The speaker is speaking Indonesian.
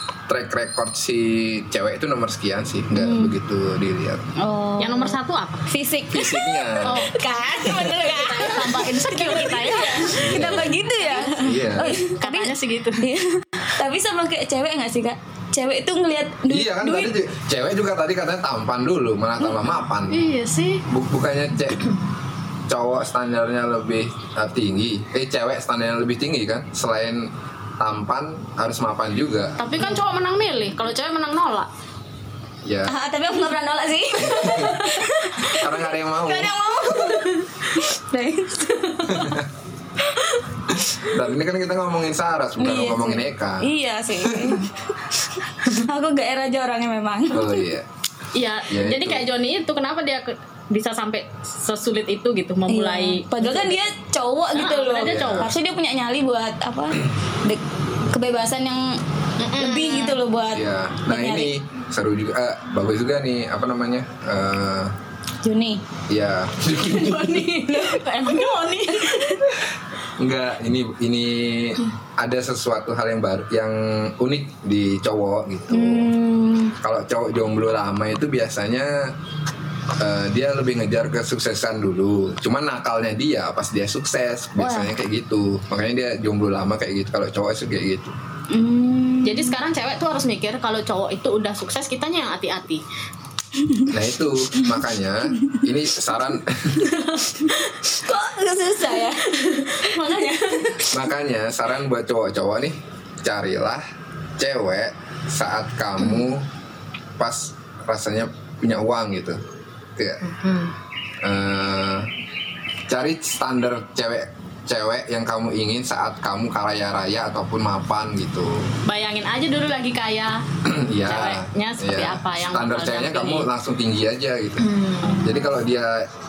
Track record si cewek itu nomor sekian sih, enggak Hmm. begitu dilihat Oh. Yang nomor satu apa? fisik. fisiknya. kan bener kan Tambah insecure kita ya. kenapa gitu ya Iya. Oh, tapi Katanya sih gitu. tapi sama kayak cewek nggak sih kak cewek tuh ngelihat duit Iya kan duit Hmm. tadi cewek juga tadi katanya tampan dulu, malah tambah mapan. Iya sih. Bu- bukannya cek cowok standarnya lebih eh, tinggi eh cewek standarnya lebih tinggi kan selain tampan harus mapan juga Tapi kan cowok menang milih, kalau cewek menang nolak. ya Ah, tapi aku nggak pernah nolak sih karena nggak ada yang mau nggak ada yang mau Nice. dan ini kan kita ngomongin Saras bukan Iya ngomongin sih. Eka iya sih aku gak era aja orangnya memang oh iya Iya. Ya, jadi itu. kayak Joni itu kenapa dia ke- bisa sampai sesulit itu gitu memulai Iya. padahal kan dia cowok Ah, gitu loh padahal dia cowok. harusnya dia punya nyali buat apa de- kebebasan yang lebih gitu loh buat iya nah buat nyari. ini seru juga eh, bagus juga nih apa namanya Eh, Juni ya Joni. Emang Joni. Enggak, ini ini ada sesuatu hal yang baru yang unik di cowok gitu. Kalau cowok jomblo lama itu biasanya eh, dia lebih ngejar kesuksesan dulu. Cuman nakalnya dia pas dia sukses biasanya kayak gitu. Makanya dia jomblo lama kayak gitu. Kalau cowok itu kayak gitu. Jadi sekarang cewek tuh harus mikir kalau cowok itu udah sukses kitanya yang hati-hati. Nah itu makanya ini saran Kok susah ya? Makanya. makanya saran buat cowok-cowok nih carilah cewek saat kamu pas rasanya punya uang gitu. Kayak, Mm-hmm. eh, cari standar cewek cewek yang kamu ingin saat kamu kaya raya ataupun mapan gitu. Bayangin aja dulu lagi kaya. Iya. Ceweknya seperti iya. apa yang standar bakal Mm. ceweknya kamu kamu pilih? langsung tinggi aja gitu. Jadi kalau dia